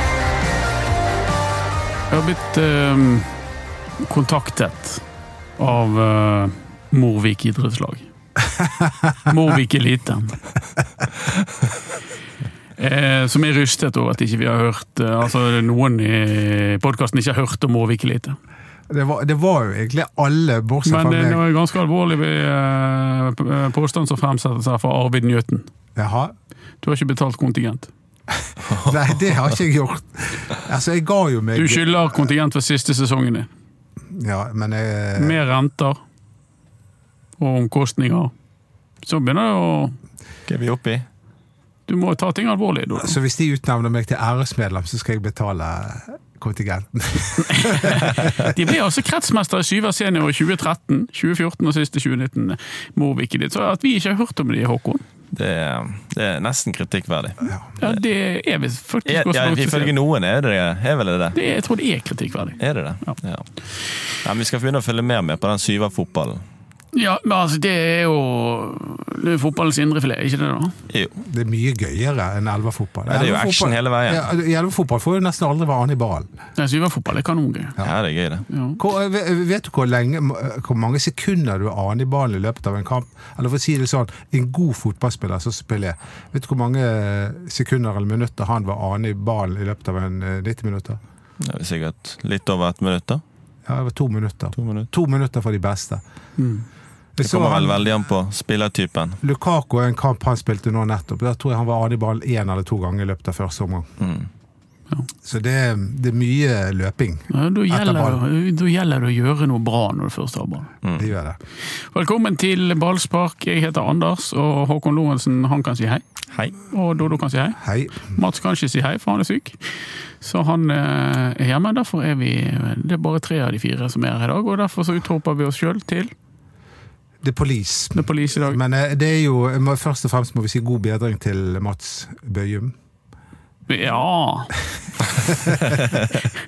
Jeg har blitt eh, kontaktet av eh, Morvik idrettslag. Morvik Eliten. Eh, som er rystet over at ikke vi har hørt eh, Altså noen i podkasten ikke har hørt om Morvik Elite. Det var, det var jo egentlig alle, bortsett fra Men eh, det meg. var en ganske alvorlig eh, p- eh, påstand som fremsettes her fra Arvid Njøten. Jaha. Du har ikke betalt kontingent. Nei, det har ikke jeg gjort. Altså, jeg ga jo meg Du skylder kontingent for siste sesongen din. Ja, men eh, jeg, Med renter og omkostninger. Så begynner det å Hva er vi oppe i? Du må ta ting alvorlig. Du. Så hvis de utnevner meg til æresmedlem, så skal jeg betale kontingenten. De ble altså kretsmester i Syver senior i 2013, 2014 og siste 2019. Morvik i ditt. Så at vi ikke har hørt om det, Håkon, Det, er- det er nesten kritikkverdig. ja, det er vi Ja, faktisk også ja, nødt til å Ifølge si. noen er det er vel det. det. det. Jeg tror det er kritikkverdig. Er det det? Ja. Nei, men vi skal begynne å følge mer med på den syverfotballen. Ja, men altså, det er jo det er fotballens indrefilet, ikke det da? Jo. Det er mye gøyere enn elverfotball. Nei, det er jo action hele veien. Ja, i elverfotball får du nesten aldri være an i ballen. Nei, Syverfotball er kanongøy. Ja. det er gøy, det. Ja. Hvor, eh, vet du hvor, lenge, eh, hvor mange sekunder du er an i ballen i løpet av en kamp? Eller for å si det sånn, en god fotballspiller som spiller, vet du hvor mange eh, sekunder eller minutter han var an i ballen i løpet av en eh, 90 minutter? Det er sikkert litt over ett minutt, da. Ja, det var to minutter. To minutter. To minutter for de beste. Mm. Jeg Det så kommer han, vel veldig an på spillertypen. Lukaku er en kamp han spilte nå nettopp. Da tror jeg han var an i ballen én eller to ganger i løpet av første omgang. Mm. Så det, er- det er mye løping. Ja, da, gjelder, Etterpå. da gjelder det å gjøre noe bra når du først har ballen. Det gjør det. Velkommen til Ballspark. Jeg heter Anders, og Håkon Lorentzen han kan si hei. Hei. Og Dodo kan si hei. Hei. Mats kan ikke si hei, for han er syk. Så han eh, er hjemme. Derfor er vi Det er bare tre av de fire som er her i dag, og derfor så utroper vi oss sjøl til Det er police. The Police i dag. Men eh, det er jo jeg må- Først og fremst må vi si god bedring til Mats Bøyum. Ja